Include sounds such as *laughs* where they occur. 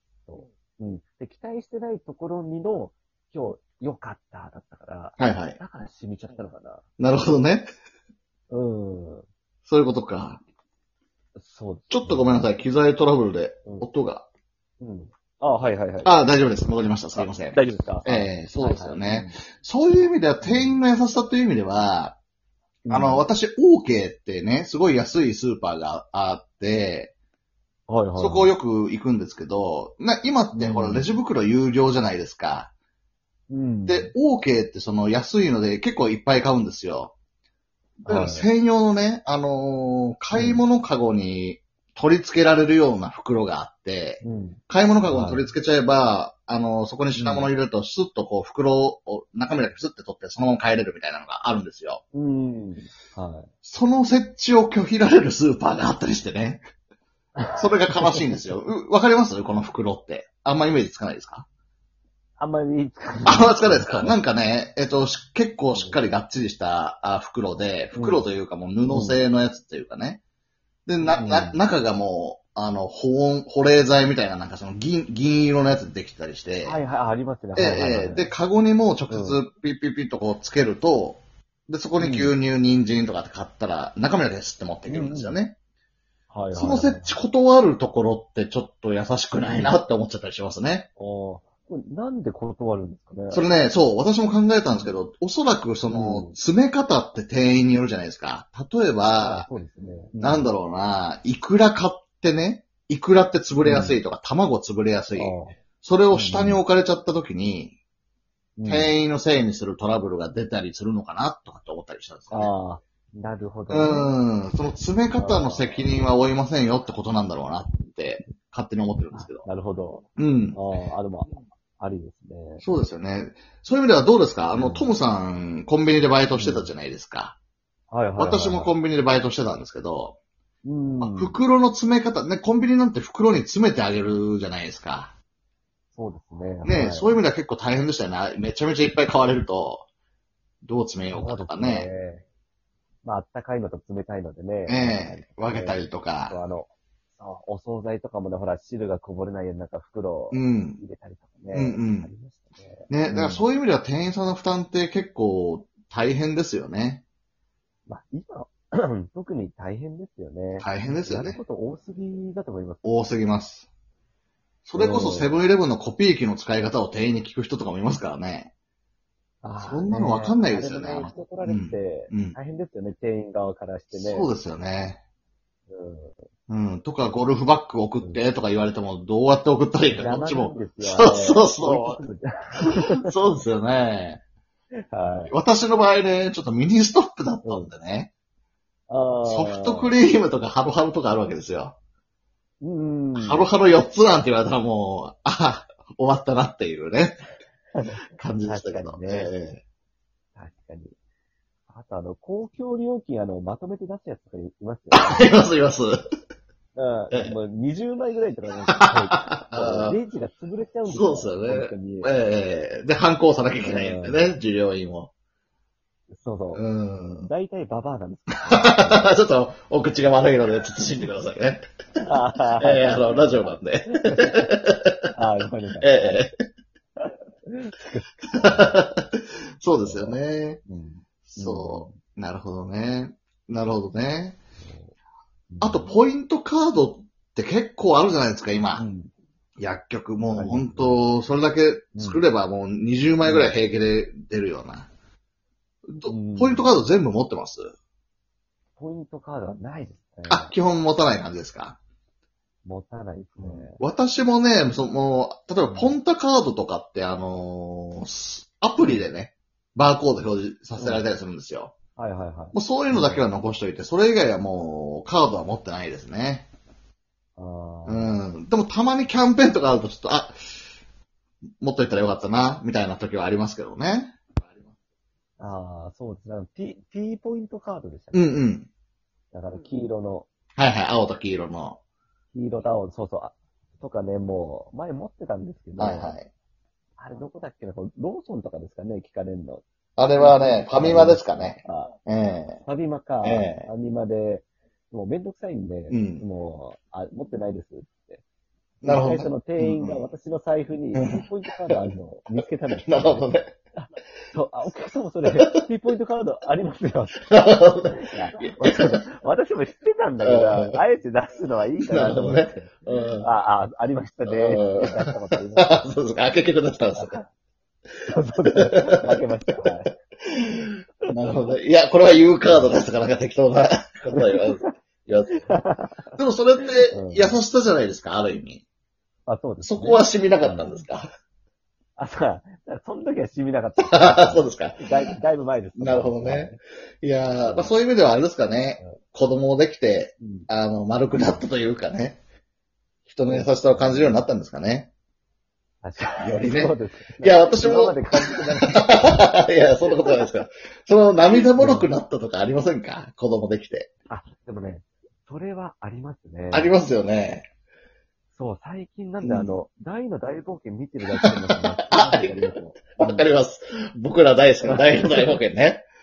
よ。うん。で、期待してないところにの、今日、良かった、だったから、はいはい。だから染みちゃったのかな。なるほどね。うん。そういうことか。そうですねちょっとごめんなさい。。機材トラブルでうん音が。うん。あはいはいはい。あ、大丈夫です。戻りました。すいません。大丈夫ですかええそうですよね、はいはいそういう意味では、店員の優しさという意味では、あの、私、OK ってね、すごい安いスーパーがあって、はいはい、そこをよく行くんですけど、な今ってほら、うんレジ袋有料じゃないですか。うん、で、OK ってその安いので結構いっぱい買うんですよ。だからはい専用のね、あのー買い物カゴに取り付けられるような袋があって、うん。買い物カゴに取り付けちゃえば、あの、そこに品物入れると、スッとこう、袋を中身だけスッて取って、そのまま帰れるみたいなのがあるんですよ。うん。はその設置を拒否られるスーパーがあったりして *laughs* ね。それが悲しいんですよ。うわかりますこの袋って。あんまイメージつかないですかい。あんまり使わない。あんまつかないですかはないんかね、えっと、し結構しっかりがっちりしたあ袋で、袋というかもう布製のやつっていうかね。で、な、な、うん中がもう、あの、保温、保冷剤みたいな、なんかその銀、銀色のやつでできてたりして。はい、ありますね。ええはいはいはいええで、、カゴにもう直接ピッピッピッとこうつけると、で、そこに牛乳、人参とかって買ったら、中身だけ吸って持ってくるんですよね。はいはいはいその設置断るところってちょっと優しくないなって思っちゃったりしますね。おーこれなんで断るんですかね。それね、そう、私も考えたんですけど、おそらくその、うん詰め方って店員によるじゃないですか。例えば、そうですね。なんだろろうな、いくら買ってね、いくらって潰れやすいとか、卵潰れやすい。それを下に置かれちゃった時に、店員のせいにするトラブルが出たりするのかなとかって思ったりしたんですよ、ね。ああ、なるほど、うん、その詰め方の責任は負いませんよってことなんだろうなって、勝手に思ってるんですけど。なるほど。うん。ああ、あ、でも、ありですね。そうですよね。そういう意味ではどうですかあうの、んトムさん、コンビニでバイトしてたじゃないですか。はいはい、はい。私もコンビニでバイトしてたんですけど、うん。まあ袋の詰め方、ね、コンビニなんて袋に詰めてあげるじゃないですか。そうですね。ね、はいそういう意味では結構大変でしたよね。めちゃめちゃいっぱい買われると、どう詰めようかとかそうね。ですねまあ、あったかいのと冷たいのでね。ね分けたりとあか。とあの、そうお惣菜とかもね、ほら、汁がこぼれないようになんか袋をうん。入れたりとかね。うんうんありましたね。ね、だからそういう意味では店員さんの負担って結構大変ですよね。まあ、今、 *clears throat* 特に大変ですよね。大変ですよやるね。こと多すぎだと思います。多すぎます。それこそうんセブンイレブンのコピー機の使い方を店員に聞く人とかもいますからね。そんなのわかんないですよねあれも人取られて、うん。大変ですよね、店員側からしてね。そうですよね。す。うん。とか、ゴルフバッグ送ってとか言われても、どうやって送ったらいいか、邪こ魔っちなんも。ですそよ。うそうあそれ。う。そうですよね。 *laughs* はい。私の場合ね、ちょっとミニストップだったんでね。ソソフトクリリームとかハロハロとかあるわけですよ。ーム。うん。ハロハロ4つなんて言われたらもう、あ終わったなっていうね、感じでしたけど。確かにねええ確かに。あとあの、公共料金あの、まとめて出すやつとかいます *laughs* あります、います。よね。えうん。もう20枚ぐら *laughs* いとかなんかもうレジが潰れちゃうんですよ。そうですよね本当に。ええで、反抗さなきゃいけないんでね、従業員を。そうそうう。ん。 *laughs* 大体ババアなんですけちょっと、お口が悪いので、ちょっと慎んでください *laughs* ね。ど。あーええあの、ラジオなんで。あー、ごめんなさい。ええそうですよね。うんそう。なるほどね。なるほどね。うんあと、ポイントカードって結構あるじゃないですか、今。うん薬局、もうはい本当、それだけ作ればもう20枚ぐらい平気で出るような。どうんポイントカード全部持ってますポイントカードはないですね。あ、基本持たない感じですか持たないですね。私もね、その、例えばポンタカードとかってあのーすアプリでね、バーコード表示させられたりするんですよ。はいはいはい。もうそういうのだけは残しといて、それ以外はもうカードは持ってないですね。あーうん。でもたまにキャンペーンとかあるとちょっと、あ、持っといたらよかったな、みたいな時はありますけどね。あー、そうですね。P、P ポイントカードでしたうんね。うん。だから黄色の、はいはい、青と黄色の。黄色と青、そうそうあ。とかね、もう、前持ってたんですけど、はいはい。あれどこだっけな、これローソンとかですかね、聞かれるの。あれそはね、ファミマですかね。。あええファミマか、ええファミマで、もうめんどくさいんで、んもうあ、持ってないですって。なるほど一回その店員が私の財布に、うん P ポイントカードあるのを見つけたんですよ *laughs* なるほどね。そう、あ、お客 *laughs* 様それ、P ポイントカードありますよ。なるほどね。 *laughs* いや私も知ってたんだけうんど、あえて出すのはいいかなと思って。うん。あ、あ、ありましたね。うん出したことありましあそうですか。あ結局出したんですか。た。そうそう負けました。はいなるほどね。いや、これは U カードですから、なんか適当なことを言わ言わずでもそれってうん優しさじゃないですか、ある意味。あ、そうです、そこは、染みなかったんですか。あ、そうだからその時は染みなかっ *laughs* た。そうですか。だいだいぶ前です。なるほどね。いやー、まあ、そういう意味ではあれですかね。子供できて、うん。あの、丸くなったというかね。人の優しさを感じるようになったんですかね。確かに。よりねそうです。いや私も今まで感じてなかっ *laughs* た。いや、そんなことないですから。その涙もろくなったとかありませんか子供できて。あ、でもね、それはありますね。ありますよね。そう、最近なんうで、んあの、大の大冒険見てるだけでもなんかあありますよわかります。僕ら大好きな大の大冒険ね。